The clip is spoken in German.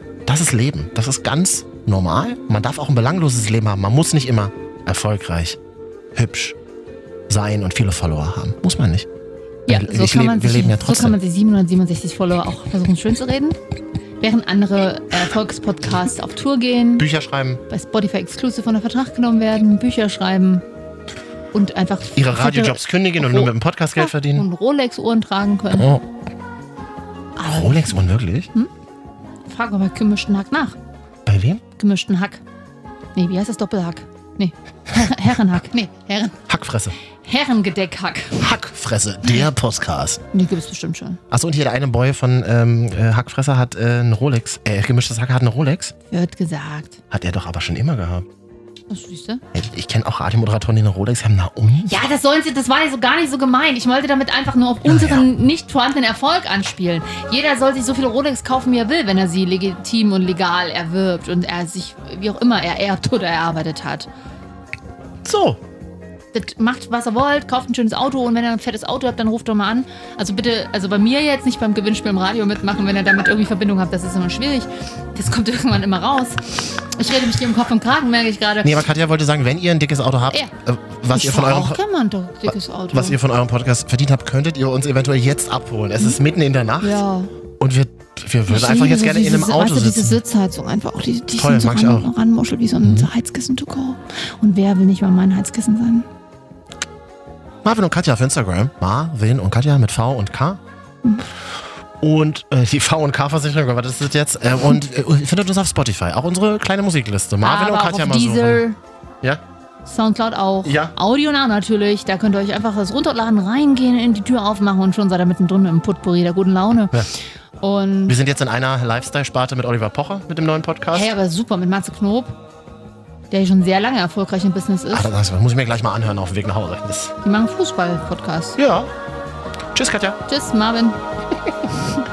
Das ist Leben. Das ist ganz normal. Man darf auch ein belangloses Leben haben. Man muss nicht immer erfolgreich, hübsch sein und viele Follower haben. Muss man nicht. Ja, Wir- so ich kann, lebe- man wir sich, leben ja so kann trotzdem. man sich 767 Follower auch versuchen, schön zu reden. Während andere Erfolgspodcasts auf Tour gehen, Bücher schreiben, bei Spotify Exclusive unter Vertrag genommen werden, Bücher schreiben und einfach ihre fette- Radiojobs kündigen und nur mit dem Podcast Geld Ja, verdienen. Und Rolex-Uhren tragen können. Oh, Aber Rolex unmöglich? Frag mal bei gemischten Hack nach. Bei wem? Gemischten Hack. Nee, wie heißt das? Doppelhack. Nee. Her Herrenhack. Nee, Herren Hackfresse. Hm? Herrengedeckhack. Hackfresse, der Podcast. Die gibt es bestimmt schon. Achso, und hier der eine Boy von ähm, äh, Hackfresser hat äh, einen Rolex. Äh, gemischtes Hack hat einen Rolex. Wird gesagt. Hat er doch aber schon immer gehabt. Das siehst du? Ey, Ich kenne auch Radiomoderatoren, die einen Rolex haben. Na und? Ja, das sollen sie, das war ja so gar nicht so gemein. Ich wollte damit einfach nur auf unseren nicht vorhandenen Erfolg anspielen. Jeder soll sich so viele Rolex kaufen, wie er will, wenn er sie legitim und legal erwirbt und er sich, wie auch immer, er erbt oder erarbeitet hat. So. Das macht, was ihr wollt, kauft ein schönes Auto und wenn ihr ein fettes Auto habt, dann ruft doch mal an. Also bitte, also bei mir jetzt nicht beim Gewinnspiel im Radio mitmachen, wenn ihr damit irgendwie Verbindung habt, das ist immer schwierig. Das kommt irgendwann immer raus. Ich rede mich hier im Kopf und Kragen, merke ich gerade. Nee, aber Katja wollte sagen, wenn ihr ein dickes Auto habt, Ja. äh, was, Ich ihr von fahr eurem, auch Po- kann man doch dickes Auto. was ihr von eurem Podcast verdient habt, könntet ihr uns eventuell jetzt abholen. Es ist mitten in der Nacht Hm? ja. und wir, wir würden einfach jetzt gerne in einem Auto weißt du, diese sitzen. Sitzheizung einfach auch, die, die Voll, sind so mag ich ran, auch. Mhm. ranmuschelt wie so ein Heizkissen to go. Und wer will nicht mal mein Heizkissen sein? Marvin und Katja auf Instagram. Marvin und Katja mit V und K. Und äh, die V und K-Versicherung, aber das ist jetzt. Äh, und äh, findet uns auf Spotify. Auch unsere kleine Musikliste. Marvin Aber und auch Katja auf mal suchen. Deezer, Ja. Soundcloud auch. Ja. Audio Now natürlich. Da könnt ihr euch einfach das runterladen, reingehen, in die Tür aufmachen und schon seid ihr mittendrin im Potpourri der guten Laune. Ja. Und Wir sind jetzt in einer Lifestyle-Sparte mit Oliver Pocher mit dem neuen Podcast. hey, aber super, mit Matze Knob, der schon sehr lange erfolgreich im Business Ah, ist. das muss ich mir gleich mal anhören auf dem Weg nach Hause. Das, Die machen Fußball-Podcast. ja. Tschüss, Katja. Tschüss, Marvin.